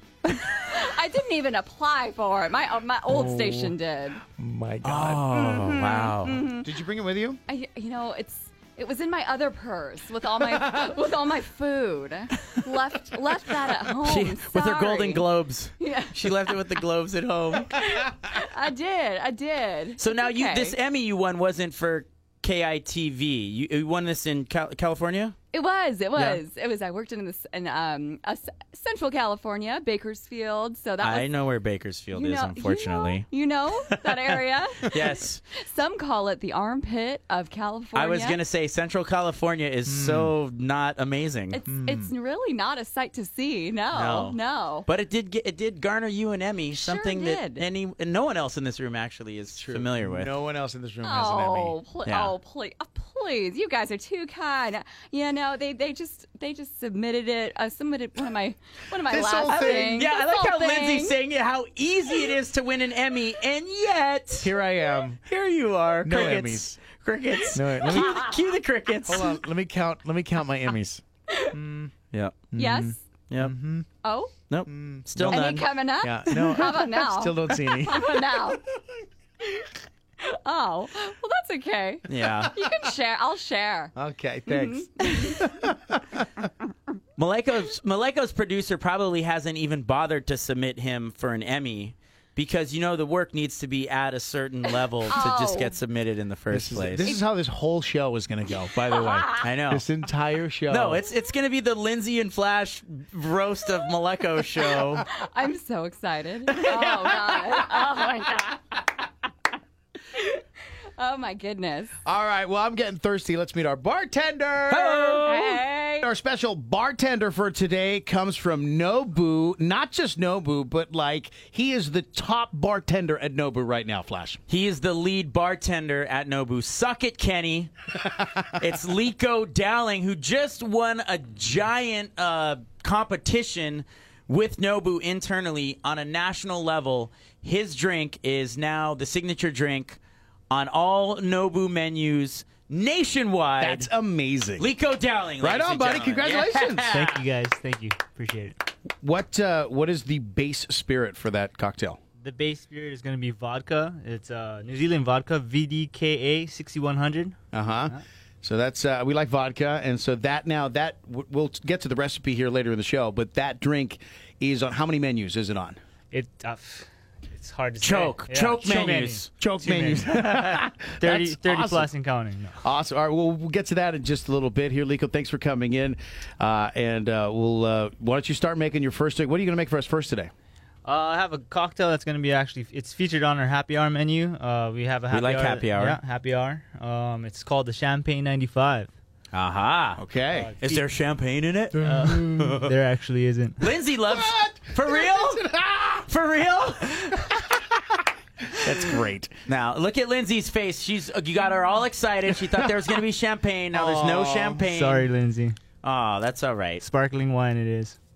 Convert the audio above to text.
I didn't even apply for it. My, uh, my old station did. My oh God. Mm-hmm, wow, Did you bring it with you? I, you know, it's. It was in my other purse with all my with all my food. Left left that at home. she, with her Golden Sorry. Globes, Yeah. she left it with the globes at home. I did. I did. So now It's you, okay. this Emmy you won wasn't for KITV. You, you won this in Cal- California. It was. It was. It was. I worked in this in um a s- Central California, Bakersfield. So that was, I know where Bakersfield Uh, you is, know- unfortunately. you know, you know that area. yes. Some call it the armpit of California. Hmm. I was going to say Central California is so not amazing. It's it's really not a sight to see. No, hmm. No. no. but it did get, it did garner you an Emmy, something that did. any and no one else in this room actually is familiar with. No one else in this room has an Oh, Emmy. pl- Yeah. oh, please, oh, please! You guys are too kind. You know, they, they just they just submitted it. Uh, submitted one of my one of my This last whole thing. things. Yeah, I This like how whole thing. Lindsay's saying yeah, how easy it is to win an Emmy, and yet Here I am. here you are, No crickets, crickets. No, wait, let me- cue, the- cue the crickets. Hold on. Let me count. Let me count my Emmys. Yep. Yes. Yep. Mm-hmm. Oh, Nope. Still and none. then coming up. Yeah. No. How about now? Still don't see any. How about now? oh, well, that's okay. yeah. You can share. I'll share. Okay. Thanks. Mm-hmm. Maleko's Maleko's producer probably hasn't even bothered to submit him for an Emmy because you know the work needs to be at a certain level to just Oh. get submitted in the first This is, place. this is how this whole show is going to go. By the way, I know. this entire show. no, it's it's gonna be the Lindsay and Flash roast of Maleko show. I'm so excited. Oh god. Oh my god. Oh my goodness. all right. Well, I'm getting thirsty. Let's meet our bartender. Hey. Our special bartender for today comes from Nobu. Not just Nobu, but like he is the top bartender at Nobu right now, Flash. He is the lead bartender at Nobu. Suck it, Kenny. it's Liko Dowling who just won a giant uh, competition with Nobu internally on a national level. His drink is now the signature drink on all Nobu menus nationwide. That's amazing. Liko Dowling. Right ladies on, and buddy. gentlemen. Congratulations. Thank you guys. Thank you. Appreciate it. What uh, what is the base spirit for that cocktail? The base spirit is going to be vodka. It's uh, New Zealand vodka VDKA 6100. Uh huh. So that's uh, we like vodka, and so that now that w- we'll t- get to the recipe here later in the show. But that drink is on how many menus is it on? It, uh, pff, it's hard to say. Choke. Yeah, Choke too many. menus. Choke Too many. 30, That's 30 awesome. plus and counting. No. Awesome. All right, well, we'll get to that in just a little bit here, Lico. Thanks for coming in, uh, and uh, we'll uh, why don't you start making your first drink? What are you going to make for us first today? Uh, I have a cocktail that's going to be actually it's featured on our happy hour menu. Uh, we have a happy like hour, happy hour. Yeah, happy hour. Um, it's called the Champagne 95. Aha. Okay. Is there champagne in it? Uh, there actually isn't. Lindsay loves. Uh, For real? For real? That's great. Now look at Lindsay's face. She's uh, you got her all excited. She thought there was gonna be champagne. Now there's no champagne. Sorry, Lindsay. Oh, that's all right. Sparkling wine it is.